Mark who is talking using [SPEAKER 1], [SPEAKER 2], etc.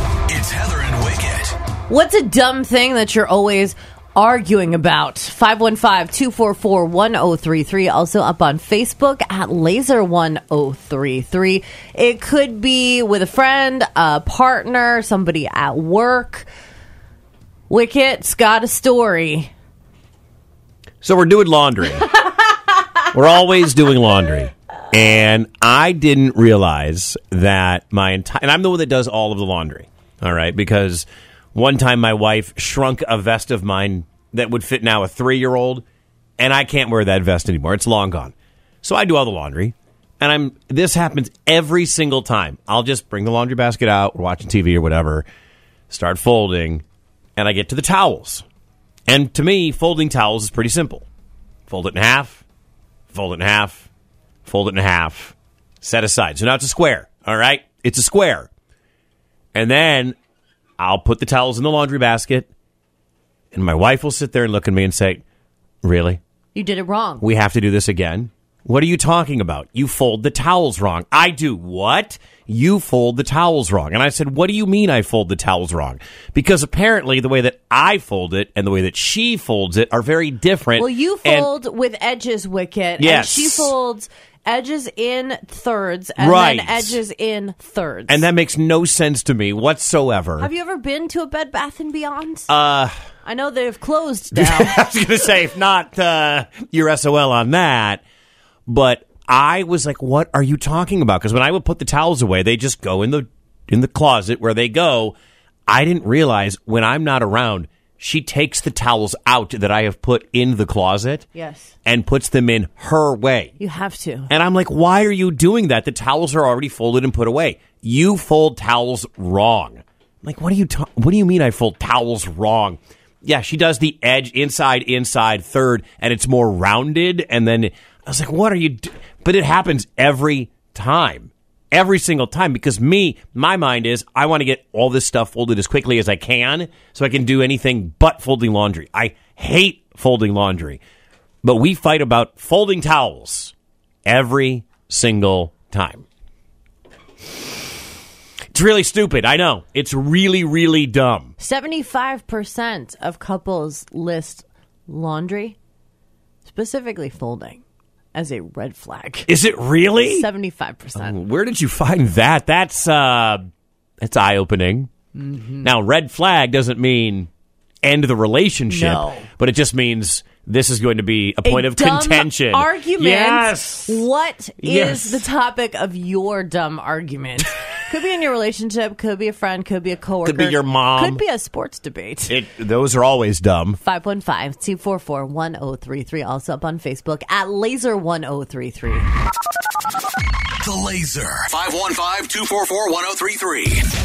[SPEAKER 1] It's Heather and Wicket.
[SPEAKER 2] What's a dumb thing that you're always arguing about? 515-244-1033. Also up on Facebook at laser1033. It could be with a friend, a partner, somebody at work. Wicket's got a story.
[SPEAKER 3] So we're doing laundry. we're always doing laundry. And I didn't realize that my entire and I'm the one that does all of the laundry. All right, because one time my wife shrunk a vest of mine that would fit now a 3-year-old and I can't wear that vest anymore. It's long gone. So I do all the laundry. And I'm this happens every single time. I'll just bring the laundry basket out, we're watching TV or whatever, start folding, and I get to the towels. And to me, folding towels is pretty simple. Fold it in half, fold it in half, fold it in half, set aside. So now it's a square, all right? It's a square. And then I'll put the towels in the laundry basket, and my wife will sit there and look at me and say, Really?
[SPEAKER 2] You did it wrong.
[SPEAKER 3] We have to do this again? What are you talking about? You fold the towels wrong. I do what? You fold the towels wrong. And I said, What do you mean I fold the towels wrong? Because apparently the way that I fold it and the way that she folds it are very different.
[SPEAKER 2] Well, you
[SPEAKER 3] And-
[SPEAKER 2] fold with edges, Wicket. And
[SPEAKER 3] Yes.
[SPEAKER 2] she folds edges in thirds and
[SPEAKER 3] Right.
[SPEAKER 2] then edges in thirds.
[SPEAKER 3] And that makes no sense to me whatsoever.
[SPEAKER 2] Have you ever been to a Bed Bath and Beyond? Uh, I know they've closed now.
[SPEAKER 3] I was going to say, if not, uh, you're SOL on that. But I was like, what are you talking about? Because when I would put the towels away, they just go in the in the closet where they go. I didn't realize when I'm not around, she takes the towels out that I have put in the closet
[SPEAKER 2] yes,
[SPEAKER 3] and puts them in her way.
[SPEAKER 2] you have to.
[SPEAKER 3] And I'm like, why are you doing that? The towels are already folded and put away. You fold towels wrong. I'm like, what do you ta- what do you mean I fold towels wrong? Yeah, she does the edge inside, inside, third, and it's more rounded. And then I was like, what are you? Do-? But it happens every time, every single time. Because me, my mind is, I want to get all this stuff folded as quickly as I can, so I can do anything but folding laundry. I hate folding laundry, but we fight about folding towels every single time. It's really stupid. I know. It's really, really dumb.
[SPEAKER 2] Seventy-five percent of couples list laundry, specifically folding, as a red flag.
[SPEAKER 3] Is it really?
[SPEAKER 2] Seventy-five percent.
[SPEAKER 3] Where did you find that? That's uh, that's eye opening.
[SPEAKER 2] Mm-hmm.
[SPEAKER 3] Now, red flag doesn't mean end the relationship,
[SPEAKER 2] No.
[SPEAKER 3] but it just means this is going to be a Oh, point of contention.
[SPEAKER 2] Argument.
[SPEAKER 3] Yes.
[SPEAKER 2] What is
[SPEAKER 3] Yes.
[SPEAKER 2] the topic of your dumb argument? could be in your relationship. Could be a friend. Could be a coworker.
[SPEAKER 3] your mom.
[SPEAKER 2] Could be a sports debate.
[SPEAKER 3] It, those are always dumb.
[SPEAKER 2] 515-244-1033 also up on facebook at laser1033
[SPEAKER 1] The Laser. 515-244-1033.